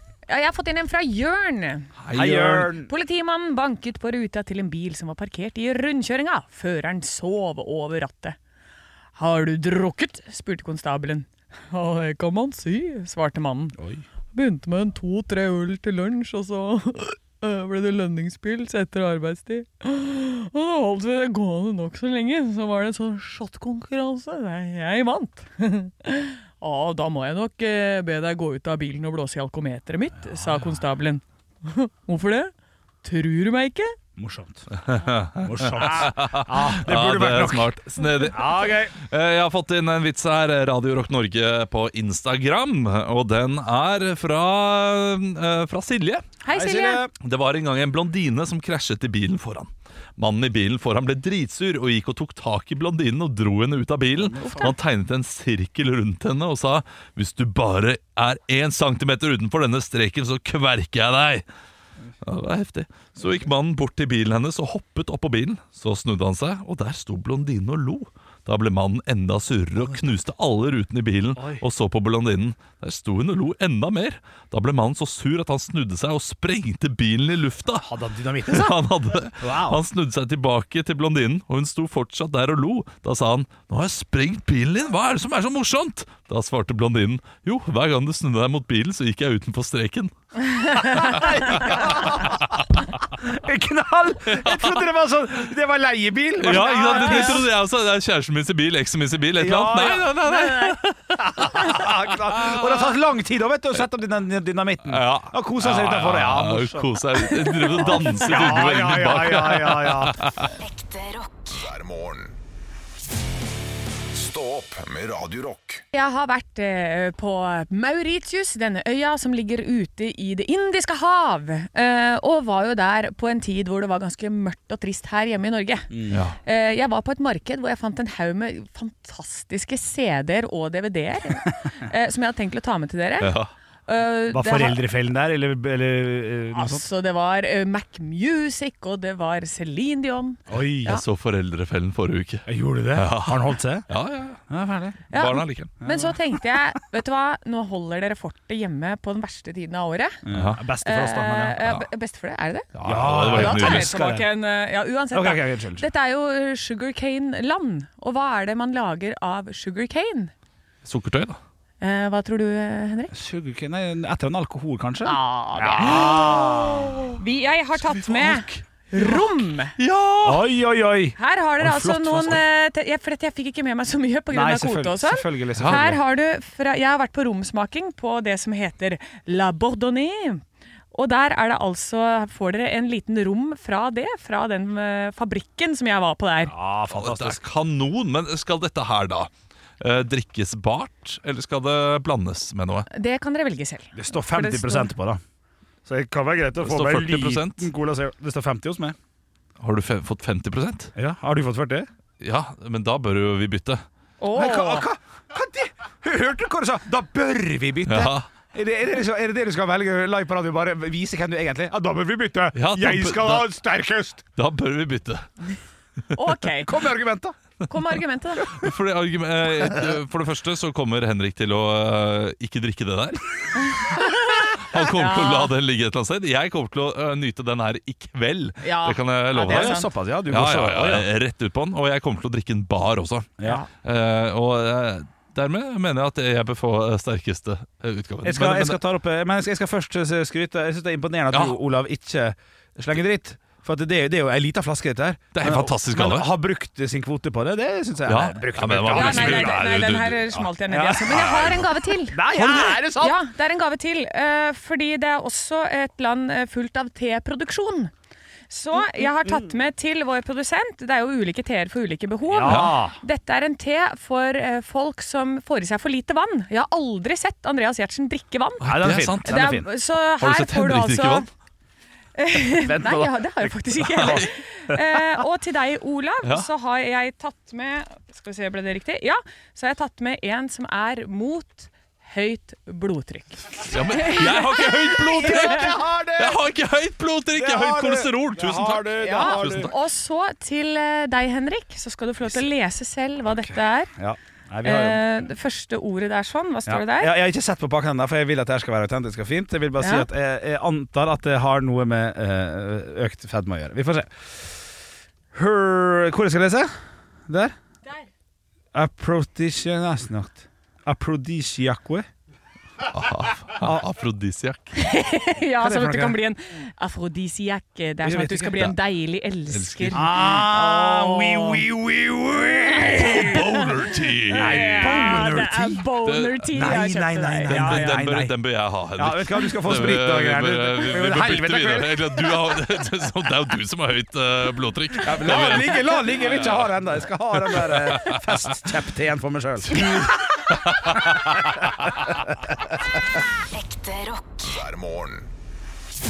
Ja, jeg har fått inn en fra Jørn. Hei, Jørn. Politimannen banket på ruta til en bil som var parkert i rundkjøringa. Føreren sov over rattet. Har du drukket? spurte konstabelen. Ja, det kan man si, svarte mannen. Begynte med en to-tre øl til lunsj, og så eh, ble det lønningspils etter arbeidstid. Og da holdt vi det gående nokså lenge. Så var det en sånn shotkonkurranse. Nei, Jeg vant. Ja, da må jeg nok eh, be deg gå ut av bilen og blåse i alkometeret mitt, sa konstabelen. Hvorfor det? Tror du meg ikke? Morsomt. Morsomt. Ja, det Ja, burde det vært er nok. smart. Snedig. Ja, gøy. Eh, Jeg har fått inn en vits her, eh, Radio Rock Norge på Instagram, og den er fra, eh, fra Silje. Hei, Silje. Det var en gang en blondine som krasjet i bilen foran. Mannen i bilen foran ble dritsur og gikk og tok tak i blondinen og dro henne ut av bilen. Og han tegnet en sirkel rundt henne og sa Hvis du bare er én centimeter utenfor denne streken, så kverker jeg deg. Ja, det var heftig. Så gikk mannen bort til bilen hennes og hoppet opp på bilen. Så snudde han seg, og der sto blondinen og lo. Da ble mannen enda surere og knuste alle rutene i bilen og så på blondinen. Der sto hun og lo enda mer. Da ble mannen så sur at han snudde seg og sprengte bilen i lufta. Hadde han dynamitt? Han, hadde, Wow. han snudde seg tilbake til blondinen, og hun sto fortsatt der og lo. Da sa han 'Nå har jeg sprengt bilen din, hva er det som er så morsomt?' Da svarte blondinen 'Jo, hver gang du snudde deg mot bilen, så gikk jeg utenfor streken'. Knall! Jeg trodde det var sånn Det var leiebil. Ja, Var sånn, ikke sant? Det, ja, det trodde jeg også. Det er kjæresten min sin bil, eksen min sin bil, et eller Ja, annet. ja. Nei, nei, nei, nei. ja, ikke sant. Og det har tatt lang tid da, vet du, å sette opp den den dynamitten. Ja. Og kose seg utenfor. Ja, morsomt. Kose seg. Drive og danse Ja, ja, utenfor vinduet ja, bak. ja, ja, ja. Ekte rock. hver morgen. Stå opp med Radio Rock. Jeg har vært eh, på Mauritius, denne øya som ligger ute i Det indiske hav. Eh, og var jo der på en tid hvor det var ganske mørkt og trist her hjemme i Norge. Ja. Eh, jeg var på et marked hvor jeg fant en haug med fantastiske CD-er og DVD-er. eh, som jeg hadde tenkt å ta med til dere. Ja. Eh, Var det har- foreldrefellen der, eller, eller eh, noe sånt? Altså, det var eh, Mac Music, og det var Celine Dion. Oi. Jeg så Foreldrefellen forrige uke. Jeg gjorde det? Har han holdt seg? Ja, ja. Ja, ferdig. Ja. Barna liker den. Men så tenkte jeg, vet du hva, nå holder dere fortet hjemme på den verste tiden av året. Ja. Beste for oss, da. Men, Eh, ja. eh, Best for det, er det det? det var Da helt tar jeg nydelig. elsker det. tilbake en eh, Ja, uansett. Ok, ok, da. unnskyld. Dette er jo eh, sugarcane-land, og hva er det man lager av sugarcane? Sukkertøy, da. Eh, hva tror du, eh, Henrik? Sugarcane nei, Etter en alkohol, kanskje? Ja, det Vi, Jeg har tatt med rom. Oi, oi, oi! Her har dere Oi, altså flott, noen flott. eh, te- jeg, For dette- jeg fikk ikke med meg så mye pga. kvote og sånn. selvfølgelig, Her selvfølgelig. har du fra, Jeg har vært på romsmaking på det som heter La Bourdonnais. Og der er det altså, får dere en liten rom fra det, fra den eh, fabrikken som jeg var på der. Ja, Og Det er fantastisk. kanon, men skal dette her da eh, drikkes bart, eller skal det blandes med noe? Det kan dere velge selv. Det står For det 50 på, da. Så det kan være greit å Det få står meg en 40%. liten Cola Zero. Det står 50 hos meg. Har du fe fått 50 Ja, Har du fått 40? Ja, men da bør jo vi bytte. Åh. Men hva, hva, hva det? Hørte du hva du sa? Da bør vi bytte! Ja. Er, det, er, det liksom, er det det du skal velge live på radio? Bare vise hvem du egentlig er? Ja, da bør vi bytte! Ja, da jeg bør- skal da- ha en sterk høst! Da bør vi bytte. Ok, Kom med argumenter! kom med argumentet, da. For det, argum- eh, for det første så kommer Henrik til å eh, ikke drikke det der. Han kommer til å la den ligge et eller annet sted. Jeg kommer til å eh, nyte den her i kveld. Ja. Det kan jeg Ja, det love er deg. sant. Såpass, ja. Du Ja, går så, ja, ja. ja, rett ut på den. Og jeg kommer til å drikke en bar også. Ja. Eh, og eh, dermed mener jeg at jeg bør få eh, sterkeste eh, utgaven. Jeg skal, Men- jeg skal ta det opp, eh, men jeg skal, jeg skal først eh, skryte. Jeg syns det er imponerende at Ja. du, Olav, ikke slenger dritt. For at det, er- det er jo ei lita flaske, dette her. Det er en Men- fantastisk Men gave. har brukt sin kvote på det, det syns jeg. Ja. Nei, brukt- Ja, men det var brukt- Ja, veldig nei, Nei, nei, nei, nei, du- den du- her ja. smalt jeg nedi. Altså. Men jeg har en gave til. Nei, ja, er det sant? Ja, det er en gave til. eh, Fordi det er også et land eh, fullt av teproduksjon. Så Mm, jeg har tatt med til vår produsent. Det er jo ulike teer for ulike behov. Ja. Dette er en te for eh, folk som får i seg for lite vann. Jeg har aldri sett Andreas Gjertsen drikke vann. Nei, den Det er er fin. sant. Den er Det er- fin. Så Har her du sett får du Henrik drikke altså- vann? Vent Nei, nå, ja, da. det har jeg faktisk ikke heller. Eh, og til deg, Olav, Ja. så har jeg tatt med Skal vi se, ble det riktig? Ja. Så har jeg tatt med en som er mot høyt blodtrykk. Ja, men jeg har ikke høyt blodtrykk! Jeg har det! Jeg har ikke høyt blodtrykk, jeg har høyt kolesterol! Tusen har takk. det, det Ja. har du. Tusen takk. Og så til eh, deg, Henrik, så skal du få lov til å lese selv hva dette er. Ja. Nei, vi har jo Eh, det første ordet der sånn, hva Ja. Ja, står det der? jeg har ikke sett på pakken ennå, for jeg vil at det her skal være autentisk og fint. Jeg vil bare si Ja. at jeg, jeg antar at det har noe med eh, økt fedme å gjøre. Vi får se. Her, hvor jeg skal lese? Der? Der. Aprotisianasnacht. Aprodisiakue. Ah, Afrodisiak. Ja, Hva er det sånn for at noe? du kan bli en afrodisiak. Det er sånn vet at du ikke. skal bli en deilig elsker. Ah, oui, oui, oui, oui. Boner tea! Ja, det er Boner-tea? boner-tea. Nei, jeg kjøpte nei, nei, der. nei, Den, Ja, nei. ja. den, bør, nei. den bør jeg ha, Ja, Henrik. vet du hva, du skal få Det- sprit og vi greier. bør- vi- vi bør bytte Helvete, videre. Eller, du har, det er jo du som har høyt eh, blodtrykk. La den ligge, la den ligge. Jeg vil ikke ha den ennå. Jeg skal ha den der eh, festkjepp-teen for meg sjøl. Ekte rock. hver morgen.